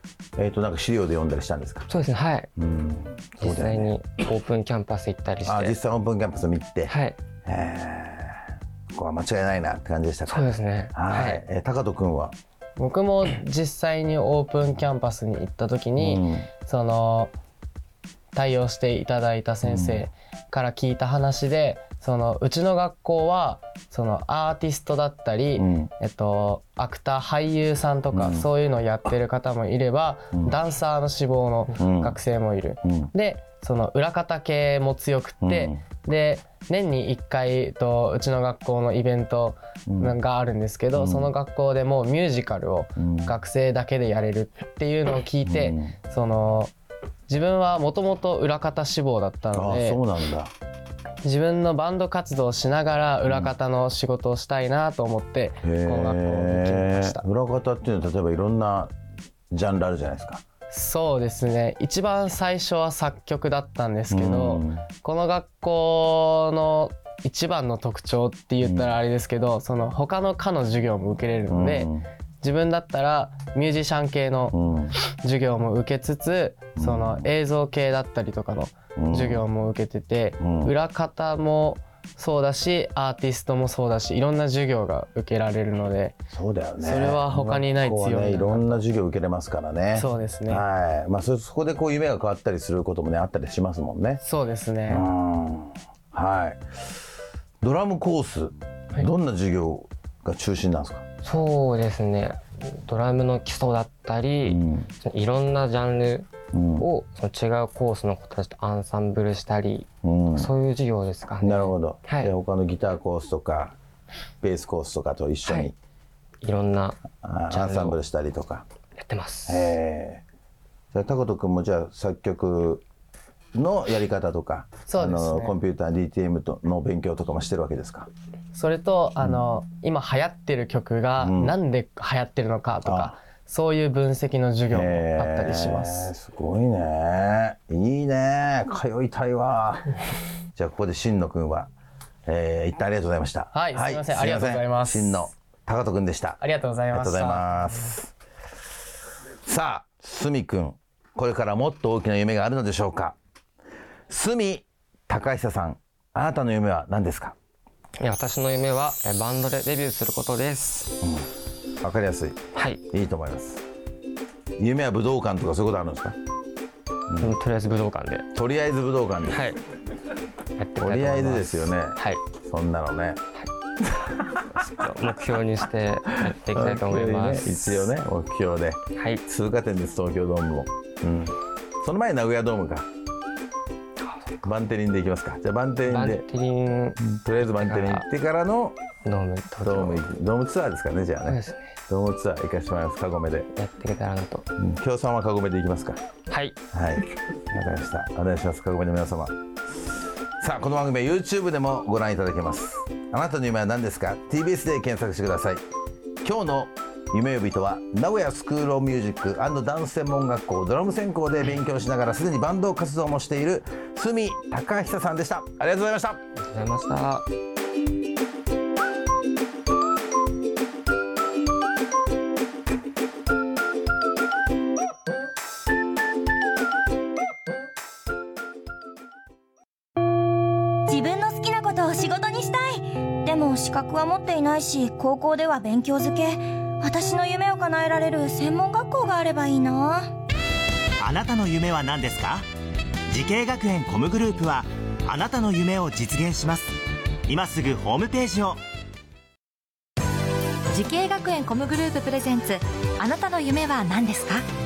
えー、となんか資料で読んだりしたんですかそうですね。はい。うんそ実うだ際よねにオープンキャンパス行ったりしあ実て。際オープンキャンパス見て、はい。えーここは間違いないなって感じでしたかそうですね。はい、。えー、高人君は、僕も実際にオープンキャンパスに行った時に、その対応していただいた先生から聞いた話で、そのうちの学校はそのアーティストだったり、うんえっと、アクター俳優さんとか、うんそういうのをやってる方もいれば、うんダンサーの志望うんの学生もいる。うんでその裏方系も強くって、で年に1回えっとうちの学校のイベントうんがあるんですけど、うんその学校でもうミュージカルをうん学生だけでやれるっていうのを聞いて、うんその自分はもともと裏方志望だったあのあでそうなんだ自分のバンド活動をしながら裏方の仕事をしたいなと思って、へこの学校に決めまえした裏方っていうのは例えばいろんなジャンルあるじゃないですかそうですね一番最初は作曲だったんですけど、うんこの学校の一番の特徴って言ったらあれですけど、その他の科の授業も受けれるので、自分だったらミュージシャン系うのんうん授業も受けつつ、その映像系だったりとかのうん授業も受けてて、うん裏方もそうだしアーティストもそうだしいろんな授業が受けられるのでそうだよねそれは他にない強みだなここはねいろんな授業受けれますからねそうですねはいまあそそこでこう夢が変わったりすることもねあったりしますもんねそうですうねんはいドラムコース、はいどんな授業が中心なんですか、そうですねドラムの基礎だったり、んそのいろんなジャンルうんをその違うコースの子たちとアンサンブルしたり、うんそういう授業ですかねなるほど、はいで他のギターコースとかベースコースとかと一緒に、はいいろんなあジャンルをアンサンブルしたりとかやってますええじゃあタコト君もじゃあ作曲のやり方とか、そうですねあのコンピューター DTM との勉強とかもしてるわけですかそれとあの、今流行ってる曲がうんなんで流行ってるのかとか、そういう分析の授業もあったりしますへえ。すごいねいいね通いたい わじゃあここでしんのくんは、えー、一旦ありがとうございましたはいすいませんありがとうございますしんの高人くんでしたありがとうござありいがまとうしございた。ます。さあ、すみくん、これからもっと大きな夢があるのでしょうか。すみ、高久さん、あなたの夢は何ですか。え私の夢はえバンドでデビューすることですわかりやすい、はい、いいと思います。夢は武道館とかそういうことあるんですか。うんとりあえず武道館でとりあえず武道館で。はいやってみたいとと思いますりあえずですよね。はいそんなのね。目標にしてやっていきたいと思いま す、一応ね、目標で。はい通過点です東京ドームも、うん、その前に名古屋ドームかバンテリンで行きますかじゃあバンテリバンンでテリンとりあえずバンテリン行ってからのドーム東京ドーム行きドームツアーですかねじゃあそうねですねドームツアー行かしてもらいますカゴメで、やっていけたらなとうん、協賛はカゴメで行きますかはいはいわかりましたお願いしますカゴメの皆様さあこの番組は YouTube でもご覧いただけますあなたの夢は何ですか TBS で検索してください今日の夢呼びとは名古屋スクール・オブ・ミュージックダンス専門学校ドラム専攻で勉強しながらすでにバンド活動もしている角高久さんでしたありがとうございましたありがとうございました自分の好きなことを仕事にしたいでも資格は持っていないし高校では勉強づけ私の夢を叶えられる専門学校があればいいなあなたの夢は何ですか時系学園コムグループはあなたの夢を実現します今すぐホームページを時系学園コムグループプレゼンツあなたの夢は何ですか